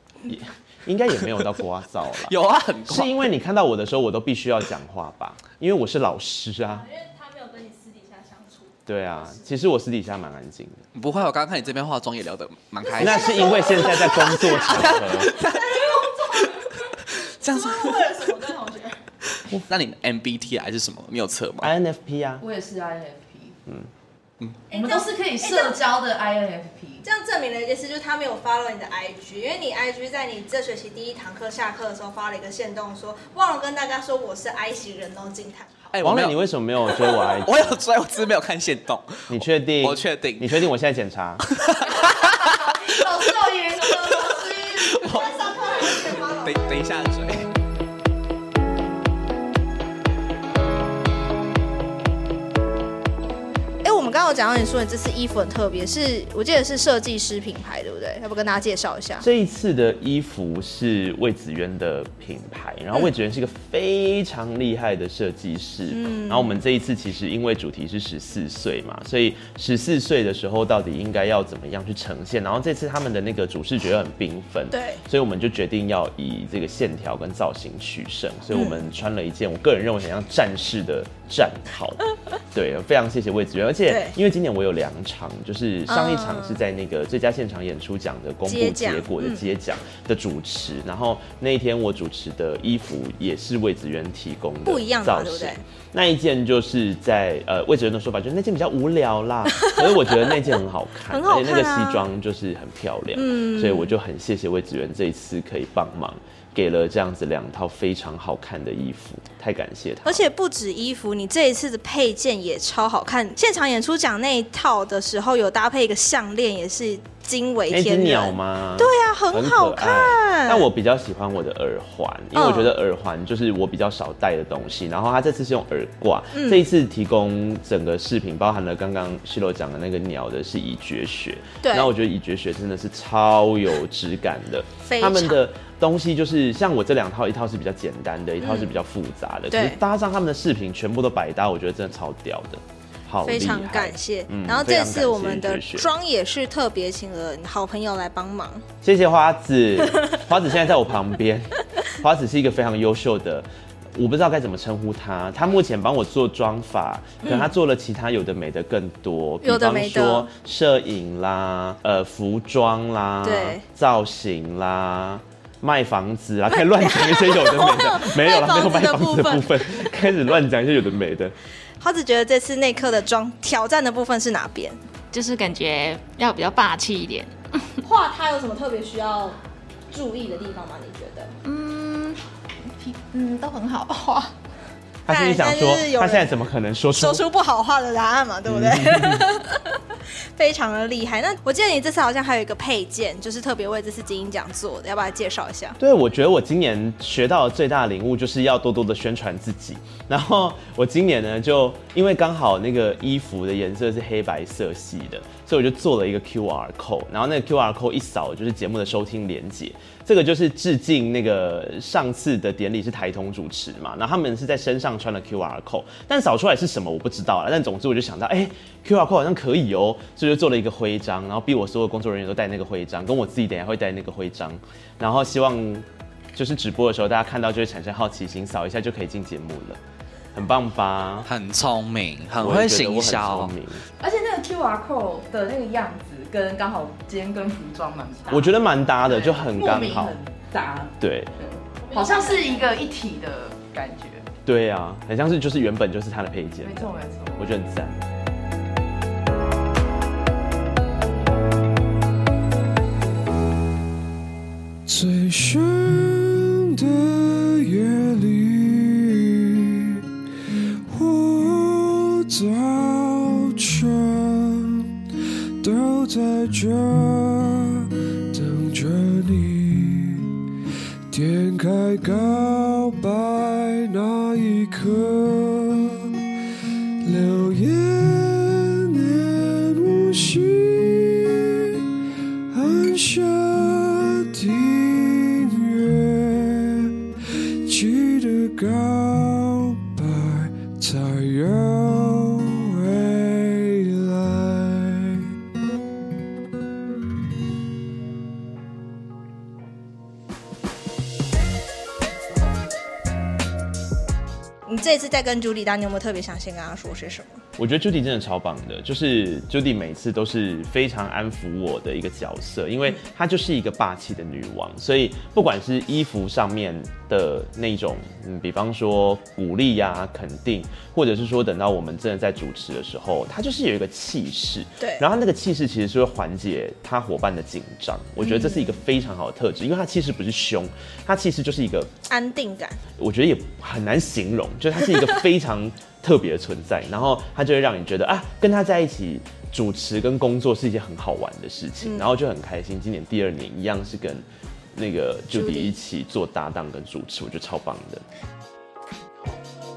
应该也没有到聒噪啦。 有啊，很是聒。因为你看到我的时候，我都必须要讲话吧？因为我是老师啊。因为他没有跟你私底下相处。对啊，其实我私底下蛮安静的，不会，我刚刚看你这边化妆也聊得蛮哎开心。那是因为现在在工作场 合。这样子，为了什么跟同学？那你 MBTI 是什么？你有测吗？ INFP 啊，我也是 INFP，我我们都是可以社交的 INFP。这样证明了一件事，就是他没有 follow 你的 IG，因为你 IG 在你这学期第一堂课下课的时候发了一个线动说，忘了跟大家说我是 I 型人哦，惊叹号。哎、我王没磊，有你为什么没有追我 IG？ 我有追，我只是没有看线动。你确定？我确定你确定？我现在检查。老师好严格，老师。但上课还是全 follow 等等一下追。哎、我们刚刚有讲到你说你这次衣服很特别，是我记得是设计师品牌，对不对？要不跟大家介绍一下？这一次的衣服是魏子渊的品牌，然后魏子渊是一个非常厉害的设计师。嗯然后我们这一次其实因为主题是十四岁嘛，所以十四岁的时候到底应该要怎么样去呈现？然后这次他们的那个主视觉又很缤纷，对所以我们就决定要以这个线条跟造型取胜，所以我们穿了一件我个人认为很像战士的战 袍。对，非常谢谢魏子渊，而且对嗯因为今年我有两场，就是上一场是在那个最佳现场演出奖的公布接结奖果的嗯接奖的主持，然后那一天我主持的衣服也是魏子渊提供的不一样嘛造对不型对。那一件就是在呃魏哲的说法，就是那件比较无 聊啦，可是我觉得那件很好看，很好而且那个看啊嗯西装就是很漂亮，所以我就很谢谢魏子源这一次可以帮忙，给了这样子两套非常好看的衣服，太感谢他。而且不止衣服，你这一次的配件也超好看。现场演出奖那一套的时候，有搭配一个项链，也是惊为那只天人。哎鸟吗？对啊很好可爱看嗯但我比较喜欢我的耳环，因为我觉得耳环就是我比较少戴的东西。然后它这次是用耳挂，嗯这一次提供整个视频包含了刚刚西罗讲的那个鸟的是以绝学，对那我觉得以绝学真的是超有质感的， 非他常们的。东西就是像我这两套，一套是比较简单的，一套是比较复杂的。嗯对可是搭上他们的视频，全部都百搭，我觉得真的超屌的，好非厉害常感谢。嗯然后非这常感次谢我们的绝学妆也是特别请了好朋友来帮忙，谢谢花子， 花子现在在我旁边。花子是一个非常优秀的，我不知道该怎么称呼她。她目前帮我做妆发，可能她做了其他有的没的更多，比嗯有的方没的说摄影啦、呃服装啦、对造型啦。卖房子啦，开始乱讲一些有的没 的，没有啦，没有卖哦卖房子房子的部分的部分，开始乱讲一些有的没的。花子觉得这次内课的妆挑战的部分是哪边？就是感觉要比较霸气一点。画它有什么特别需要注意的地方吗？你觉得？嗯，嗯，都很好画。他心里想说哎但是，有他人现在怎么可能说嗯出说出不好话的答案嘛，对不对？ 非常的厉害。那我记得你这次好像还有一个配件，就是特别为这次金鹰奖做的，要不要介绍一下？对，我觉得我今年学到的最大的领悟就是要多多的宣传自己。然后我今年呢，就因为刚好那个衣服的颜色是黑白色系的，所以我就做了一个 QR code，然后那个 QR code 一扫就是节目的收听连接。这个就是致敬那个上次的典礼是台通主持嘛，然后他们是在身上穿了 QR code，但扫出来是什么我不知道啊。但总之我就想到，哎、q r code 好像可以哦，所以就做了一个徽章，然后逼我所有工作人员都带那个徽章，跟我自己等一下会带那个徽章，然后希望就是直播的时候，大家看到就会产生好奇心，扫一下就可以进节目了，很棒吧？很聪明，很我会也觉得我很行销聪。明 而且那个 QR code 的那个样子跟刚好今天跟服装蛮搭的，我觉得蛮搭的，对就很刚莫名好。很搭，对好像是一个一体的感觉。对啊，很像是就是原本就是它的配件没，错没错，我觉得很赞。最深的夜里，我早晨都在这等着你。点开告白那一刻，流言无息，按下订阅，记得告白才有未来。你这次在跟朱莉当，你有没有特别想先跟她说些什么？我觉得 Judy 真的超棒的，就是 Judy 每次都是非常安抚我的一个角色，因为她就是一个霸气的女王，所以不管是衣服上面的那种，嗯，比方说鼓励呀、肯定，或者是说等到我们真的在主持的时候，她就是有一个气势，对然后她那个气势其实是会缓解她伙伴的紧张，我觉得这是一个非常好的特质，因为她气势不是凶，她气势就是一个安定感，我觉得也很难形容，就是它是一个非常特别的存在，然后它就会让你觉得啊，跟他在一起主持跟工作是一件很好玩的事嗯情，然后就很开心。今年第二年一样是跟那个 Judy Judy 一起做搭档跟主持，我觉得超棒的。